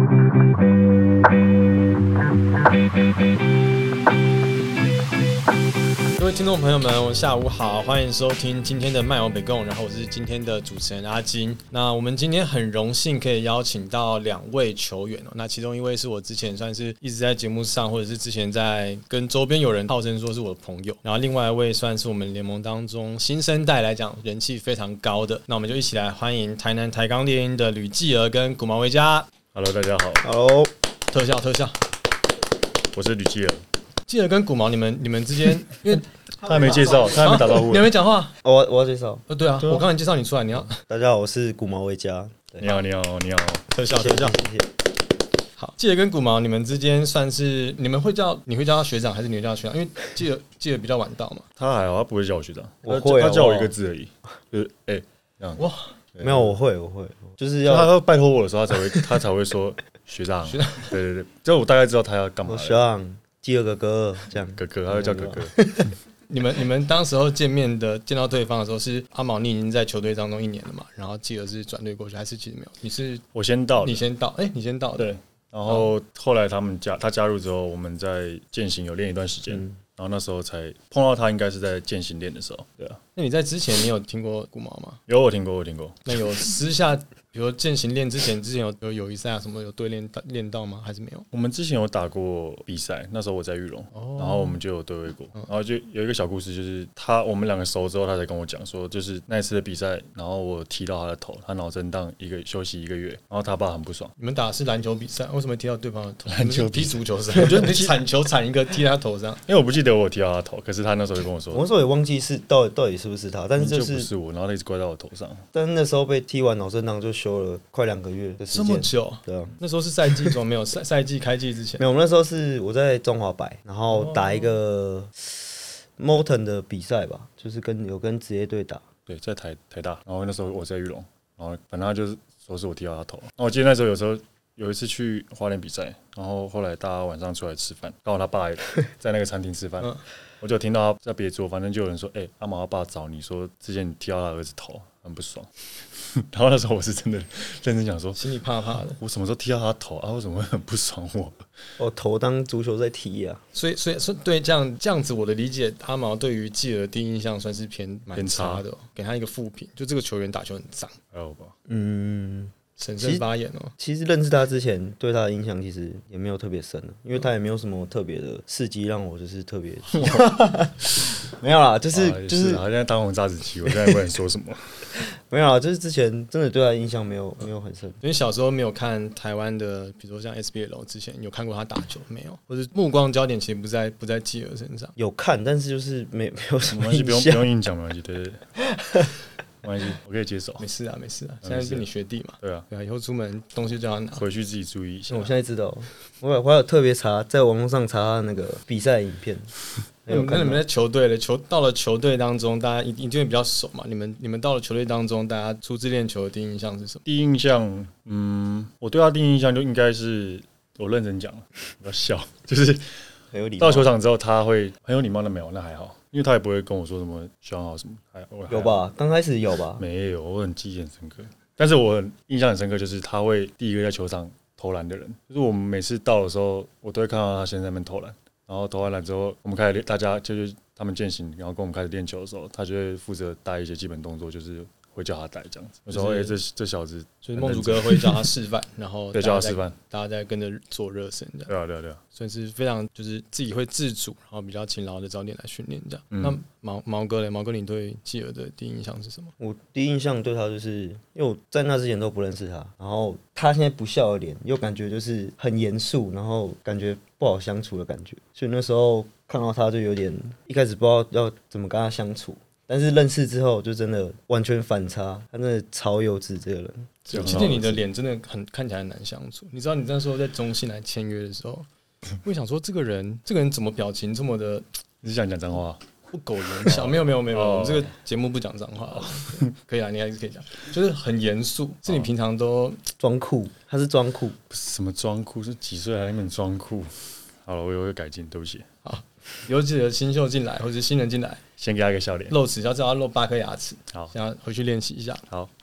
各位听众朋友们，我下午好，欢迎收听今天的漫游北贡，然后我是今天的主持人阿金。那我们今天很荣幸可以邀请到两位球员哦，那其中一位是我之前算是一直在节目上，或者是之前在跟周边有人号称说是我的朋友，然后另外一位算是我们联盟当中新生代来讲人气非常高的，那我们就一起来欢迎台南台钢猎鹰的吕继儿跟古毛维嘉， Hello，大家好， ？Hello，特效特效。我是吕基尔。继儿跟古毛，你们你们之间，因为他还没介绍， 他还没打招呼你还。没讲话，哦我我要介绍，呃，对啊，啊我刚才介绍你出来，你要大家好，我是古毛维嘉。对你好，你好，你好。特效谢谢特效。谢谢。好，记得跟古毛你们之间算是你们会叫你会叫他学长还是你会叫他学长？因为记得记得比较晚到嘛。他还好，他不会叫我学长，我他会啊他叫我我一个字而已，就是哎，哇，对没有，我会，我会，就是就他要要拜托我的时候，他才会 他才会说学长。学对对对，这我大概知道他要干嘛我了。希望基尔哥哥这样。哥哥，他会叫哥哥。你们你们当时候见面的见到对方的时候是阿毛，你已经在球队当中一年了嘛？然后记得是转队过去还是其实没有？你是我先到了你，先到，哎、你先到的。对，然后后来他们加他加入之后，我们在践行有练一段时间，然后那时候才碰到他，应该是在践行练的时候。对啊，那你在之前你有听过古毛吗？有我听过，我听过。那有私下，比如践行练之前，之前有有友谊赛啊什么有对练到练到吗？还是没有？我们之前有打过比赛，那时候我在玉龙，哦然后我们就有对位过，然后就有一个小故事，就是他我们两个熟之后，他才跟我讲说，就是那一次的比赛，然后我踢到他的头，他脑震荡一个休息一个月，然后他爸很不爽，你们打的是篮球比赛，为什么踢到对方的头？篮球你们踢足球赛，我觉得你铲球铲一个踢他头上，因为我不记得我有踢到他的头，可是他那时候就跟我我那说，时候也忘记是到底到底是不是他，但是就就不是，是我，然后他一直怪到我头上，但是那时候被踢完脑震荡就休了快两个月的时这么间。久。对啊，那时候是赛季中没有赛赛季开季之前没，有，我那时候是我在中华白，然后打一个 Morton 的比赛吧，就是跟有跟职业队打，对，在台台大，然后那时候我在玉龙，然后反正他就是说是我踢到他头。然后我记得那时候有时候有一次去花莲比赛，然后后来大家晚上出来吃饭，刚好 他爸也在那个餐厅吃饭，嗯我就听到他在别桌，反正就有人说：“哎、阿毛他爸找你说之前你踢到他儿子头，很不爽。” 然后那时候我是真的认真想说，心里怕怕的。我什么时候踢到他头啊？为什么会很不爽我？哦，头当足球在踢啊，所以，所以，所以对这样这样子，我的理解，阿毛对于季儿第一印象算是偏蛮偏差差的哦、给他一个负评，就这个球员打球很脏，还有吧，嗯。神圣发言哦。其实认识他之前，对他的印象其实也没有特别深的，因为他也没有什么特别的事迹让我就是特别， 没有啦， 就是啊也就是是啊，现在当红炸子鸡，我现在也不能说什 么。没有啦，就是之前真的对他的印象没有没有很深，因为小时候没有看台湾的，比如说像 SBL 之前有看过他打球没有？或者目光焦点其实不在不在季儿身上。有看，但是就是没没有什没么关系，不印用不象。用硬讲，没关系，对对对，没关系，我可以 接受没。事啊，没事啊，嗯现在没事是你学弟嘛，对啊，对啊，以后出门东西就要拿。回去自己注意一下我。现在知道，我有我还有特别查，在网络上查他那个比赛影 片，那还嗯你有们那哎你看们到。在球队的球到了球队当中，大家一定一定会比较熟嘛？你们你们到了球队当中，大家初次练球的第一印象是什么？第一印象，嗯，我对他第一印象就应该是我认真讲，不要笑， 就是很有礼貌到球场之后他会很有礼貌的没有，那还好，因为他也不会跟我说什么学长好什么，还我还好有？吧？刚开始有吧？没有，我很记忆很深刻，但是我很印象很深刻，就是他会第一个在球场投篮的人，就是我们每次到的时候，我都会看到他先在那边投篮，然后投完篮之后，我们开始练，大家就是他们践行，然后跟我们开始练球的时候，他就会负责带一些基本动作，就是会叫他带这样子，我说哎、就是这这小子就是梦竹哥会叫他示范，然 后对大家叫他再示范，大家再跟着做热身，这样对啊，对啊，对啊。算是非常就是自己会自主，然后比较勤劳的早点来训练这样。嗯那毛毛哥嘞，毛哥你对继儿的第一印象是什么？我第一印象对他就是，因为我在那之前都不认识他，然后他现在不笑的脸，又感觉就是很严肃，然后感觉不好相处的感觉，所以那时候看到他就有点一开始不知道要怎么跟他相处，但是认识之后就真的完全反差，他真的超幼稚这个人，这我样记很得好你的脸真的很看起来很难相处。你知道你那时候在中信 来签约的时候，我也想说这个人这个人怎么表情这么的你是想讲脏话？不苟言笑。 没有没有没有，没有哦我们这个节目不讲脏话， 可以啊，你还是可以讲，就是很严肃，是你平常都装酷，他是装酷，不是什么装酷，是几岁还在那边装酷？好了，我有会改进，对不起，尤其有新秀进来或者是新人进来先给他一个笑脸。露齿，要知道要露八颗牙齿，好，想要回去练习一下。好，